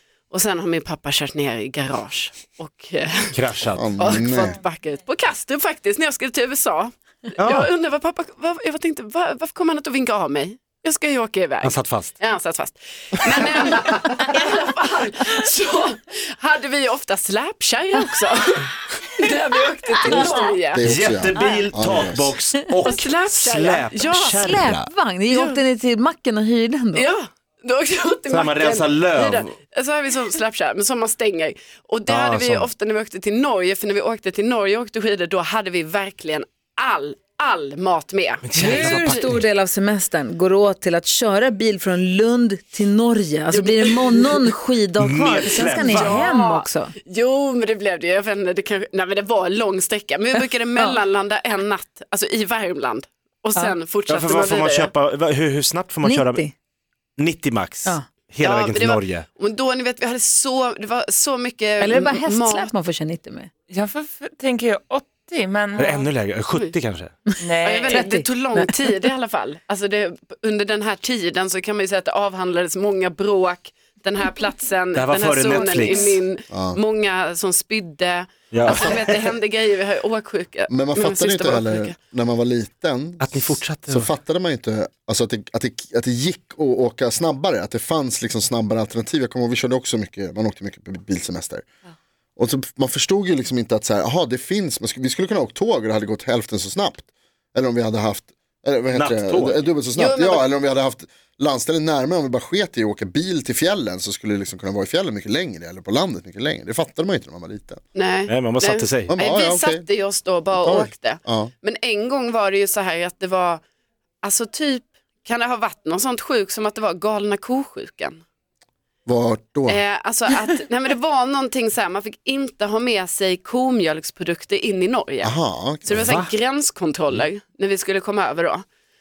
Och sen har min pappa kört ner i garage och, eh, Kraschat. Åh, och nej. fått backa ut på Kastrup faktiskt när jag skulle till USA. Jag undrar vad pappa, vad, jag tänkte, var, varför kom han att vinka av mig? Jag ska ju åka iväg. Han satt fast. Ja, han satt fast. Men eh, i alla fall så hade vi ju ofta släpkärra också. Där vi åkte till Norge. Det är också jag. Jättebil, Ja. takbox och släpkärra. Ja, släpkärra. Släpvagn, ni åkte ni till macken och hyrde den då? Ja, då åkte jag till Så här man rensar löv. Ah, Vidare. Så har vi som släpkärra, men som man stänger. Och det Ja, hade vi sån. ofta när vi åkte till Norge, för när vi åkte till Norge och åkte skidor, då hade vi verkligen all, all mat med. Hur stor del av semestern går åt till att köra bil från Lund till Norge? Alltså blir det må- någon skiddag kvar? För sen ska ni släpvagn. hem också. Jo, men det blev det. Jag vet inte, det, kanske, nej, men det var en lång sträcka, men vi brukade mellanlanda en natt, alltså i Värmland. Och sen Ja, fortsatte för man vad får man vidare. köpa, va- hur, hur snabbt får man köra? 90. 90 max. Ja. Hela vägen men till det var, Norge. Och då, ni vet, vi hade så, det var så mycket Eller är det bara m- mat. hästsläp man får köra 90 med? Jag för, för, tänker ju 80 men... Eller ännu lägre, 70 kanske. Ja, jag vet, Nej. inte, det tog lång tid i alla fall. Alltså det, under den här tiden så kan man ju säga att det avhandlades många bråk, den här platsen, Det här var den här före zonen Netflix. är min, Ja. många som spydde. Ja. Alltså, du vet, det hände grejer, vi har ju åksjuka. Men man Min fattade syster inte var heller, åksjuk. när man var liten, Att ni fortsatte. så fattade man ju inte alltså att, det, att, det, att det gick att åka snabbare, att det fanns liksom snabbare alternativ. Jag kommer ihåg, vi körde också mycket, man åkte mycket på bilsemester. Och så, man förstod ju liksom inte att så här, aha, det finns, man skulle, vi skulle kunna åka tåg och det hade gått hälften så snabbt. Eller om vi hade haft, eller vad heter Nattåg. det, dubbelt så snabbt. men ja, vad- eller om vi hade haft landställen närmare, om vi bara sket i att åka bil till fjällen så skulle det liksom kunna vara i fjällen mycket längre, eller på landet mycket längre. Det fattade man ju inte när man var liten. Nej. Nej, men man satte Nej. sig. Man bara, Nej, vi ja, okej. satte ju oss då bara och Oj. åkte. Ja. Men en gång var det ju så här att det var, alltså typ, kan det ha varit någon sånt sjuk som att det var galna kosjukan? Vart då? Eh, alltså att, nej men det var någonting så här, man fick inte ha med sig komjölksprodukter in i Norge. Ah, Aha, okej. Så det var så här gränskontroller när vi skulle komma över då.